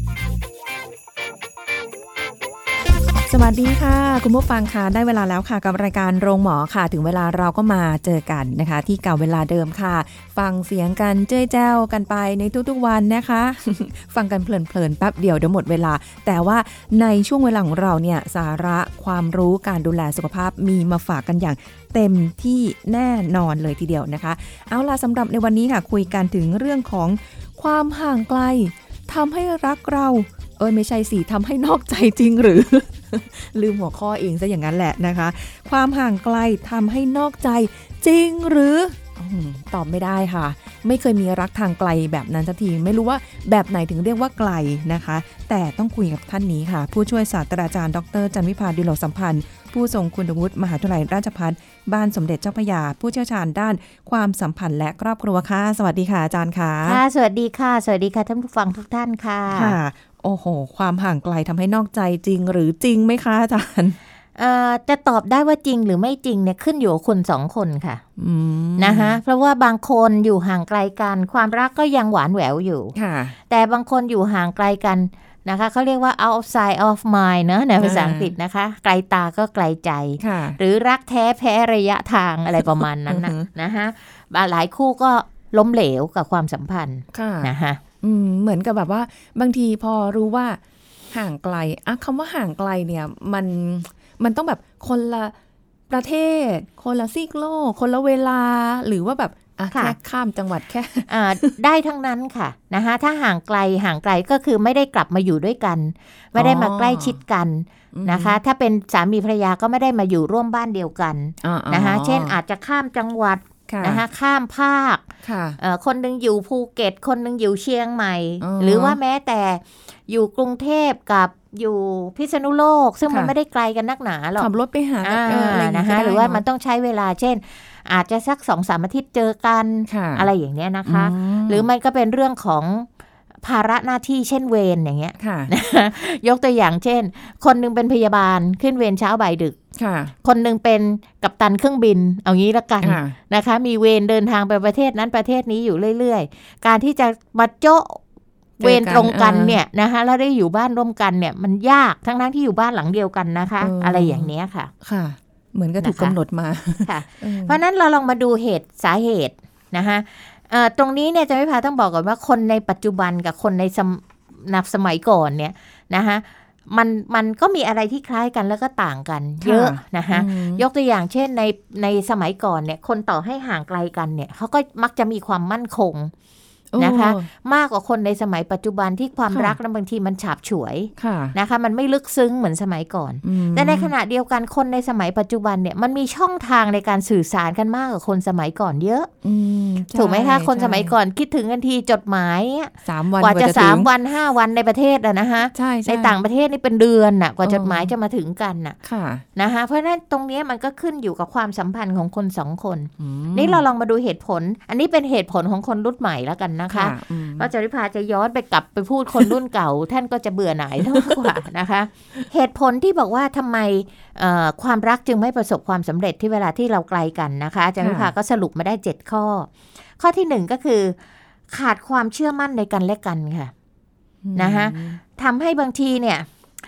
สวัสดีค่ะ คุณผู้ฟังค่ะได้เวลาแล้วค่ะ กับรายการโรงหมอค่ะ ถึงเวลาเราก็มาเจอกันนะคะ ที่เก่าเวลาเดิมค่ะ ฟังเสียงกันเจ้ยแจ้วกันไปในทุกๆวันนะคะ ฟังกันเพลินๆแป๊บเดียวเดี๋ยวหมดเวลา แต่ว่าในช่วงเวลาของเราเนี่ยสาระความรู้การดูแลสุขภาพมีมาฝากกันอย่างเต็มที่แน่นอนเลยทีเดียวนะคะ เอาล่ะสำหรับในวันนี้ค่ะ คุยกันถึงเรื่องของความห่างไกลทำให้รักเรา เอ้ยไม่ใช่สิทำให้นอกใจจริงหรือ ลืมหัวข้อเองซะอย่างนั้นแหละนะคะ ความห่างไกลทำให้นอกใจจริงหรืออมตอบไม่ได้ค่ะ ไม่เคยมีรักทางไกลแบบนั้นสักที ไม่รู้ว่าแบบไหนถึงเรียกว่าไกลนะคะ แต่ต้องคุยกับท่านนี้ค่ะ ผู้ช่วยศาสตราจารย์ดรจันวิพาดิโลกสัมพันธ์ ผู้ทรงคุณวุฒิมหาวิทยาลัยราชภัฏบ้านสมเด็จเจ้าพระยา ผู้เชี่ยวชาญด้านความสัมพันธ์และครอบครัวค่ะสวัสดีค่ะอาจารย์ค่ะ ค่ะ สวัสดีค่ะ สวัสดีค่ะท่านผู้ฟังทุกท่านค่ะ ค่ะ โอ้โห ความห่างไกลทำให้นอกใจจริงหรือจริงไหมคะอาจารย์ เอ่อจะตอบได้ว่าจริงหรือไม่จริงเนี่ยขึ้นอยู่กับคนสองคนค่ะ อืม นะคะเพราะว่าบางคนอยู่ห่างไกลกัน ความรักก็ยังหวานแหววอยู่ ค่ะ แต่บางคนอยู่ห่างไกลกันนะคะเขาเรียกว่า outside of mind เนอะในภาษาอังกฤษนะคะ ไกลตาก็ไกลใจ ค่ะ หรือรักแท้แพ้ระยะทางอะไรประมาณนั้นนะ อือฮึ นะคะหลายคู่ก็ล้มเหลวกับความสัมพันธ์ ค่ะ นะคะ อืม เหมือนกับแบบว่า บางทีพอรู้ว่าห่างไกลอะคำว่าห่างไกลเนี่ย มัน มันต้องแบบคนละประเทศ คนละซีกโลก คนละเวลา หรือว่าแบบอ่ะแค่ข้ามจังหวัดแค่ อ่า ได้ทั้งนั้นค่ะนะคะถ้าห่างไกลห่างไกลก็คือไม่ได้กลับมาอยู่ด้วยกัน ไม่ได้มาใกล้ชิดกันนะคะ ถ้าเป็นสามีภรรยาก็ไม่ได้มาอยู่ร่วมบ้านเดียวกัน อ๋อ นะคะเช่นอาจจะข้ามจังหวัด ค่ะ นะคะข้ามภาค ค่ะ เอ่อคนหนึ่งอยู่ภูเก็ต คนหนึ่งอยู่เชียงใหม่ อ๋อ หรือว่าแม้แต่อยู่กรุงเทพกับอยู่พิษณุโลก ซึ่งมัน ค่ะ ไม่ได้ไกลกันนักหนาหรอก ขับรถไปหากัน อ่า เอออะไรอย่งงี้ นะคะ ก็ได้ หรือว่ามัน เะ ต้องใช้เวลาเช่น อาจจะสักสองสามอาทิตย์เจอกัน ค่ะ อะไรอย่างเนี้ยนะคะ ม หรือมันก็เป็นเรื่องของภาระหน้าที่เช่นเวรอย่างเงี้ย ค่ะ ยกตัวอย่างเช่น คนหนึงเป็นพยาบาลขึ้นเวรเช้าบ่ายดึก ค่ะ คนหนึงเป็นกัปตันเครื่องบินเอางี้ละกัน ค่ะ นะคะ มีเวรเดินทางไปประเทศนั้นประเทศนี้อยู่เรื่อย ๆ การที่จะมาโจ๊ะเวรตรงกัน เจอกัน เนี่ยนะคะแล้วได้อยู่บ้านร่วมกันเนี่ยมันยากทั้งนั้นที่อยู่บ้านหลังเดียวกันนะคะ เอออ อะไรอย่างเนี้ยค่ะ ค่ะ เหมือนก็ถูก นะคะ กำหนดมา ค่ะ ออ เพราะฉะนั้นเราลองมาดูเหตุสาเหตุนะคะเอ่อตรงนี้เนี่ยอาจะไม่พาต้องบอกก่อนว่าคนในปัจจุบันกับคนในสมนับสมัยก่อนเนี่ยนะคะมันมันก็มีอะไรที่คล้ายกันแล้วก็ต่างกันเยอะ ค่ะ นะคะ อืม ยกตัวอย่างเช่นในในสมัยก่อนเนี่ยคนต่อให้ห่างไกลกันเนี่ยเขาก็มักจะมีความมั่นคง นะคะ โอ้ มากกว่าคนในสมัยปัจจุบันที่ความ ค่ะ รักนั้นบางทีมันฉาบฉวย ค่ะ นะคะมันไม่ลึกซึ้งเหมือนสมัยก่อน อืม แต่ในขณะเดียวกันคนในสมัยปัจจุบันเนี่ยมันมีช่องทางในการสื่อสารกันมากกว่าคนสมัยก่อนเยอะ อืใช่ ถูกไหมคะ คนสมัย ใช่ ก่อนคิดถึงกันทีจดหมายอะ สามวัน กว่าจะสาม ถึง วันห้าวันในประเทศอะนะคะ ใช่ ใน ช่ ต่างประเทศนี่เป็นเดือนน่ะกว่า เออ จดหมายจะมาถึงกันน่ะ ค่ะ นะคะเพราะฉะนั้นตรงเนี้ยมันก็ขึ้นอยู่กับความสัมพันธ์ของคนสองคน อืม นี่เราลองมาดูเหตุผล อันนี้เป็นเหตุผลของคนรุ่นใหม่แล้วกันนะคะ อืม ว่าจริพาจะย้อนไปกลับไปพูดคนรุ่นเก่า ท่านก็จะเบื่อหน่ายมากกว่านะคะ เหตุผลที่บอกว่าทำไมเอ่อความรักจึงไม่ประสบความสำเร็จที่เวลาที่เราไกลกันนะคะอาจารย์วิพาก็สรุปมาได้ 7 ข้อ ข้อทีหนึ่1 ก็คือ ขาดความเชื่อมั่นในกันและกันค่ะนะคะทำให้บางทีเนี่ย